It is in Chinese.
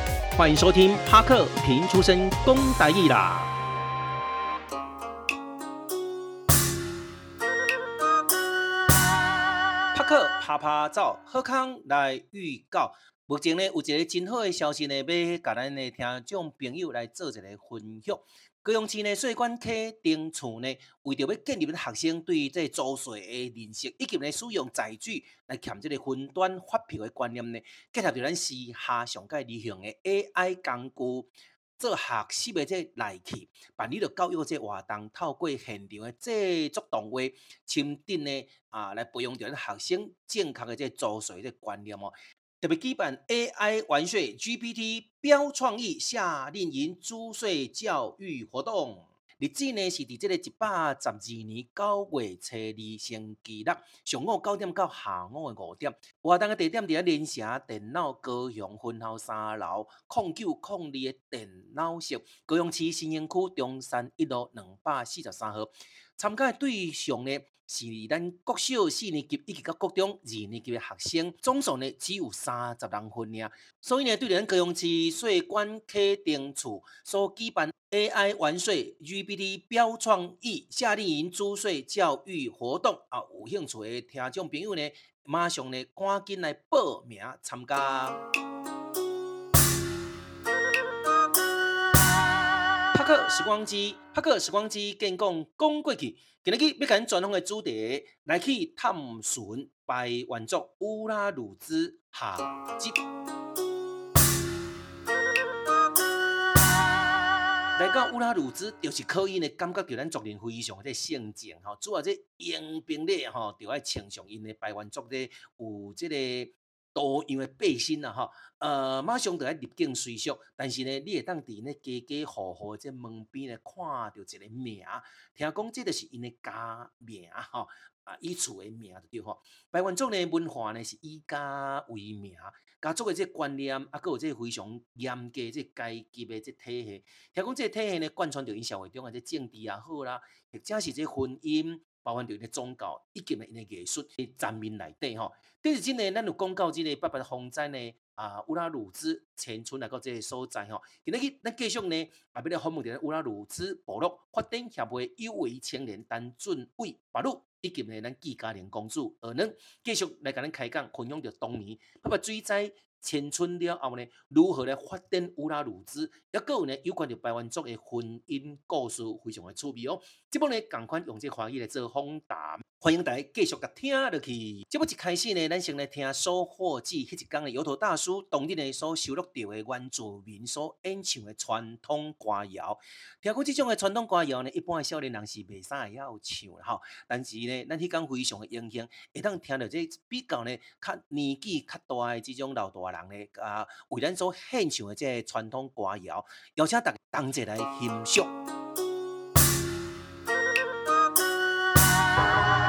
欢迎收听帕克平出身公台义啦。帕克拍拍照，好康来预告。目前呢，有一个真好的消息呢，要甲咱的听众朋友来做一个分享。高雄市呢，税管科定厝呢，为着要建立学生对这租税的认识，以及呢使用载具来欠这个分段发票的观念呢，结合着咱时下上界流行的 AI 工具，做学习的这内去办理着教育的这活动，透过现场的制作动画、深圳呢啊来培养着咱学生正确的这租税的观念哦。特别基本 AI 完税 GPT 标创意夏令营租税教育活动，日子呢是伫即个一百十二年九月初二星期六上午九点到下午的五点，活动的地点伫咧联城电脑高雄分校三楼控九控二的电脑室，高雄市新兴区中山一路两百四十三号。参加的对象呢是咱国小四年级以及到国中二年级的学生，总数呢只有三十人份尔。所以呢，对咱高雄市税管科定处所举办 AI 完税 GPT 标创意夏令营租税教育活动啊，有兴趣的听众朋友呢，马上呢赶紧来报名参加。拍克时光机，拍克时光机，建讲讲过去，今日去要甲咱专访的主题，来去探寻排原作《乌拉鲁兹》下集。来到乌拉鲁兹，就是可以呢，感觉到咱族人非常的性情吼，主要这迎宾咧吼，就爱穿上因的排湾族咧有即个多样的背心啦吼，呃，马上就爱入境随俗，但是呢，你会当伫呢家家户户这门边咧看到一个名，听讲这就是因的家名吼，啊，伊厝的名就对吼。排湾族呢文化呢是以家为名，家族的这观念啊，佮有这非常严格的这阶级的这体系。听讲这个体系呢，贯穿着因社会中的这政治也好啦，或者是这婚姻，包含着因的宗教，以及呢因的艺术的层面内底吼。但是真的，咱有讲到这个八八风灾呢，啊乌拉鲁兹前村来到这个所在吼，今日去咱继续呢，啊要来访问着咱乌拉鲁兹部落发展协会有为青年陈俊伟白鲁，以及呢咱季嘉玲公主二能继续来甲咱开讲，分享着当年八八啊水灾。迁村了后呢，如何来发展乌拉鲁兹，抑个有呢有关着台湾族的婚姻故事，非常的趣味哦。即部呢，共款用这华语来做访谈，欢迎大家继续甲听落去。即部一开始呢，咱先来听收获记迄一天的摇头大叔当日呢所收录到的原住民所演唱的传统歌谣。听讲即种的传统歌谣呢，一般的少年人是袂啥会晓唱啦吼，但是呢，咱迄天非常的荣幸，会当听到这比较呢较年纪较大的即种老大人呢，啊，为咱所献唱的这传统歌谣，邀请大家同齐来欣赏。